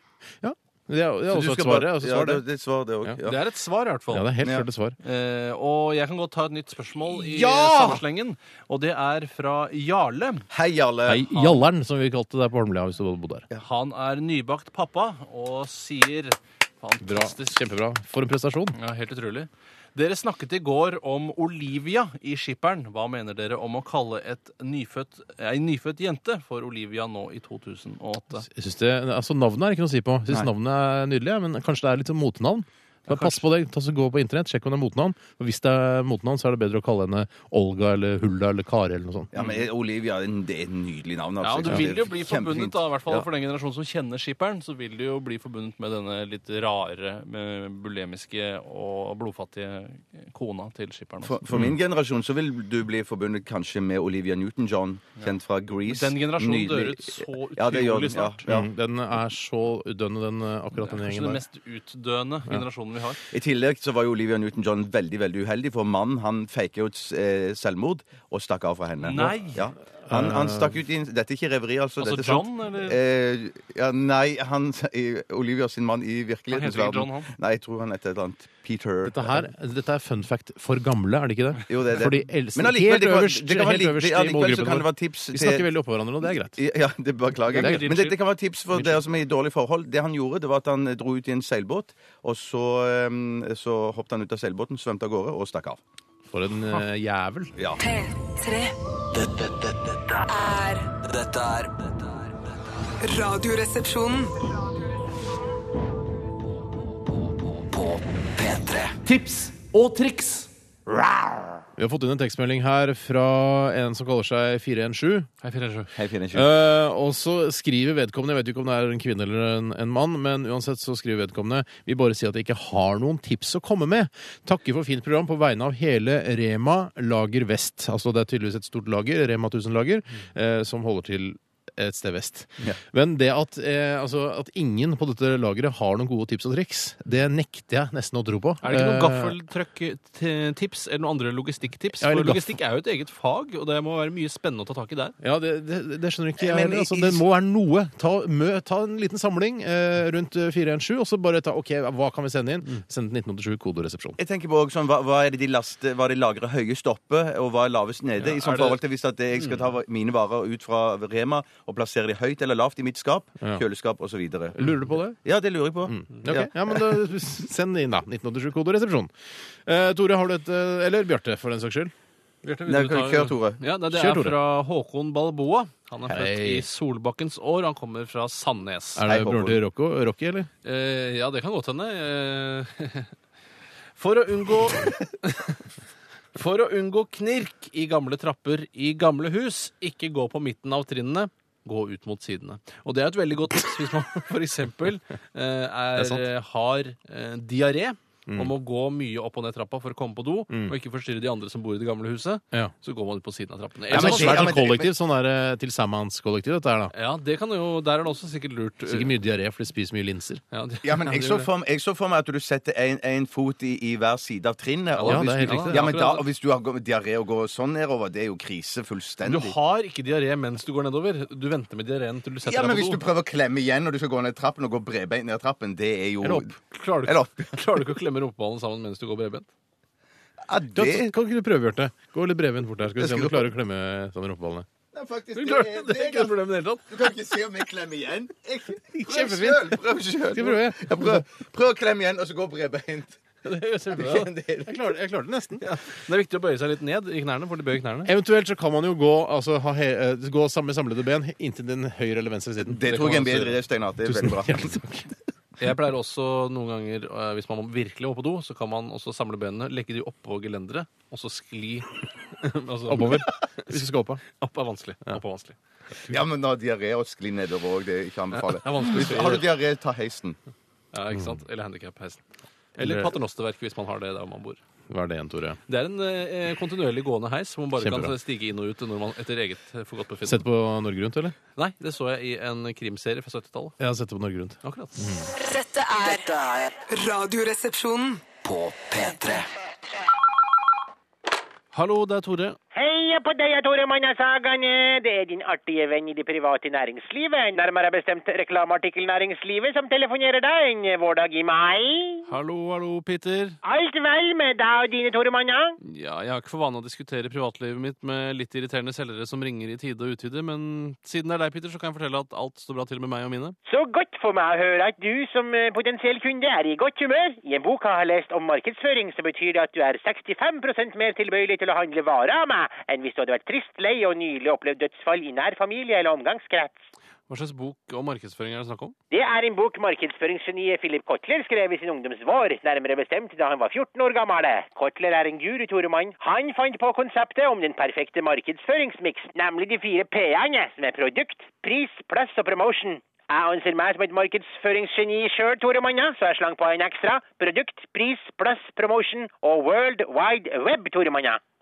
Ja. Det er, det er Du også skal et svar, bare- det. er også et Ja, svar, det. det, det er et svar, det òg. Ja. Det er et svar, i hvert fall. Ja, det er helt Ja. klart et svar. Eh, og jeg kan godt ta et nytt spørsmål i Ja! samme slengen. Og det er fra Jarle. Hei, alle. Nei, Jallern, som vi kalte det der på Holmlia hvis du hadde bodd der. Han er nybakt pappa og sier Bra. Fantastisk. Kjempebra. For en prestasjon. Ja, helt utrolig. Dere snakket i går om Olivia i Skipperen. Hva mener dere om å kalle et nyfødt, ei nyfødt jente for Olivia nå i 2008? Jeg synes det, altså Navnet er ikke noe å si på. Jeg synes Navnet er nydelig, ja, men kanskje det er litt sånn motenavn. Bare pass på det, ta så Gå på internett, sjekk om det er motenavn. Og hvis det er motenavn, så er det bedre å kalle henne Olga eller Hulda eller Kari eller noe sånt. Ja, men Olivia, det er et nydelig navn. Ja, Altså. Du Jeg synes vil jo det er bli kjempefint. forbundet da, i hvert fall Ja. for den generasjonen som kjenner Skipperen, så vil du jo bli forbundet med denne litt rare, eh, bulemiske og blodfattige kona til Skipperen. Mm. For, for min generasjon så vil du bli forbundet kanskje med Olivia Newton-John, kjent fra Grease. Den generasjonen dør Nydelig. ut så Ja, det gjør utrolig den, ja. snart. Ja. Mm, Den er så udønne, den, eh, akkurat den Kanskje gjengen den der. mest utdøende generasjonen vi har. I tillegg så var jo Olivia Newton-John veldig veldig uheldig, for mannen han faket jo et eh, selvmord og stakk av fra henne. Nei. Ja. Han, han Eh. stakk ut i en Dette er ikke reveri, altså. Altså dette er sant. John, eller? Eh, ja, nei, han i- Olivia sin mann i virkelighetens Han heter ikke verden. John, han. Nei, jeg tror han heter et eller annet Peter Dette, her, dette er fun fact for gamle, er det ikke det? Jo, det er det. For de eldste, Men allikevel, helt det kan- øverst, det kan være helt litt- øverst ja, i allikevel så målgruppen. kan vår. det være tips Vi til- snakker veldig oppå hverandre nå, det er greit. Ja, det beklager Det er jeg. greit. Men dette kan være tips for dere som er i dårlige forhold. Det han gjorde, det var at han dro ut i en seilbåt, og så, eh, så hoppet han ut av seilbåten, svømte av gårde og stakk av. For en eh, jævel. Ja. P3 Dette, dette, dette er er Dette er dette er- Radioresepsjonen. På P3 Vi har fått inn en tekstmelding her fra en som kaller seg 417. Hei, 427. Hei, fine tjue. Eh, og så skriver vedkommende, jeg vet ikke om det er en kvinne eller en, en mann, men uansett så skriver vedkommende Vi bare sier at jeg ikke har noen tips å komme med. Takker for fint program på vegne av hele Rema Lager Vest. Altså det er tydeligvis et stort lager, Rema 1000 Lager, eh, som holder til et sted vest. Men det at, eh, altså, at ingen på dette lageret har noen gode tips og triks, det nekter jeg nesten å tro på. Er det ikke noen Eh, gaffeltrøkk-tips eller noen andre logistikktips? Ja, eller For logistikk er jo et eget fag, og det må være mye spennende å ta tak i der. Ja, det, det, det skjønner ikke jeg Men heller. Altså, i- det må være noe. Ta, mø, ta en liten samling eh, rundt eh, 417, og så bare ta OK, hva kan vi sende inn? Mm. Send til 1987, kodoresepsjon. Jeg tenker på også sånn, hva, hva er det de laster, hva de lagrer høyest oppe, og hva er lavest nede? I sånn er det- forhold til Hvis at jeg skal ta Mm. mine varer ut fra Rema og plassere de høyt eller lavt i mitt skap, Ja. kjøleskap osv. Lurer du på det? Eh, Mm. Ja, det lurer jeg på. Mm. Ok, ja. Ja. men da, Send det inn, da. 1987, kodoresepsjon. Eh, Tore, har du et eh, Eller Bjarte, for den saks skyld. Bjarte, Nei, vil du ta- kjør, Tore. Ja, nei, det Kjør, er Tore. fra Håkon Balboa. Han er født Hei. i Solbakkens år, han kommer fra Sandnes. Er det Hei, Håkon. broren til Rocco, Rocky, eller? Eh, ja, det kan godt hende. Eh, for å unngå For å unngå knirk i gamle trapper i gamle hus, ikke gå på midten av trinnene. Gå ut mot sidene. Og det er et veldig godt tips hvis man f.eks. Eh, er, sant. Mm. eh, har eh, diaré og må gå mye opp og ned trappa for å komme på do, og ikke forstyrre de andre som bor i det gamle huset. Ja. Så går man ut på siden av trappene. Det er Eller sånn så- det- svært ja, sånn men det- kollektiv, sånn der eh, til Sammans-kollektiv, dette her, da. altså, ja, det kan jo, der er det også sikkert lurt. Sikkert mye diaré, for de spiser mye linser. Ja, det- Ja, men jeg det så gjør det. for, meg- jeg så for meg at du setter en, en fot i, i hver side av trinnet. og Ja, hvis det er helt du- riktig. Ja, men da, Akkurat. og hvis du har gå- diaré og går sånn nedover, det er jo krise Du fullstendig. har ikke diaré mens du går nedover. Du venter med diareen til du setter Ja, men deg hvis på du do. prøver å klemme igjen når du skal gå ned trappen, og gå bredbeint ned trappen, det er jo Eller opp. Klarer du, Eller ikke- opp. klarer du ikke å klemme rumpeballen sammen mens du går bredbent? Ja, Kan, det kan ikke du prøve, Bjarte? Gå litt bredvendt bort her, skal vi se om Jeg du skal- klarer å klemme sånn rumpeballene. Nei, faktisk, Du det klarer, er- det er ikke et problem i det hele tatt. Du kan ikke se om jeg klemmer igjen. Jeg, prøv Kjempefint. selv, Prøv sjøl. Skal prøve. Prøv, prøv å klemme igjen, og så gå bredbeint. Det gjør kjempebra. Jeg klarte, jeg klarte det nesten. Det er viktig å bøye seg litt ned i knærne, for de bøyer knærne. Eventuelt så kan man jo gå, altså, ha he, eh, gå sam- med samlede ben inntil den høyre eller venstre siden. Det tror jeg er kan en man bedre også idé, Steinar. Det er gjøre. veldig bra. Hjertelig takk. Jeg pleier også noen ganger, eh, hvis man må virkelig må på do, så kan man også samle benene, legge de oppå gelenderet, og så skli altså, Oppover. Hvis du skal opp av. Opp er vanskelig. Opp er vanskelig. Ja, men nå diaré og skli nedover òg, det er ikke å anbefale. Det er vanskelig å skli. Har du diaré, ta heisen. Ja, ikke sant? Eller handikap-heisen. Eller Mm. Eller- paternosterverk, hvis man har det der man bor. Hva er det igjen, Tore? Det er en eh, kontinuerlig gående heis hvor man bare Kjempebra. kan stige inn og ut når man etter eget eh, Sett forgodtbefinnende. på Norge Rundt, eller? Nei, det så jeg i en krimserie fra 70-tallet. Ja, sett det på Norge Rundt. Mhm. Akkurat. Dette er Dette er Radioresepsjonen. på P3. Hallo, det er Tore. Heia på deg, Tore Magna Sagane! Det er din artige venn i det private næringslivet, nærmere bestemt reklameartikkelnæringslivet, som telefonerer deg en vårdag i mai. Hallo, hallo, Peter. Alt vel med deg og dine, Tore Magna? Ja, jeg har ikke for vane å diskutere privatlivet mitt med litt irriterende selgere som ringer i tide og utide, men siden det er deg, Peter, så kan jeg fortelle at alt står bra til med meg og mine. Så godt for meg å høre at du som eh, potensiell kunde er i godt humør. I en bok jeg har lest om markedsføring, så betyr det at du er 65 mer tilbøyelig til å handle varer av meg enn hvis du hadde vært trist, lei og nylig opplevd dødsfall i nær familie eller omgangskrets. Hva slags bok og markedsføring er det snakk om? Det er en bok markedsføringsgeniet Philip Kotler skrev i sin ungdomsvår, nærmere bestemt da han var 14 år gammel. Kotler er en guru, Toremann. Han fant på konseptet om den perfekte markedsføringsmiks, nemlig de fire P-ene, som er produkt, pris, plass og promotion. Jeg anser meg som et markedsføringsgeni sjøl, Toremann, ja, så jeg slang på en ekstra. Produkt, pris, plass, promotion og World Wide Web, Toremann. ja.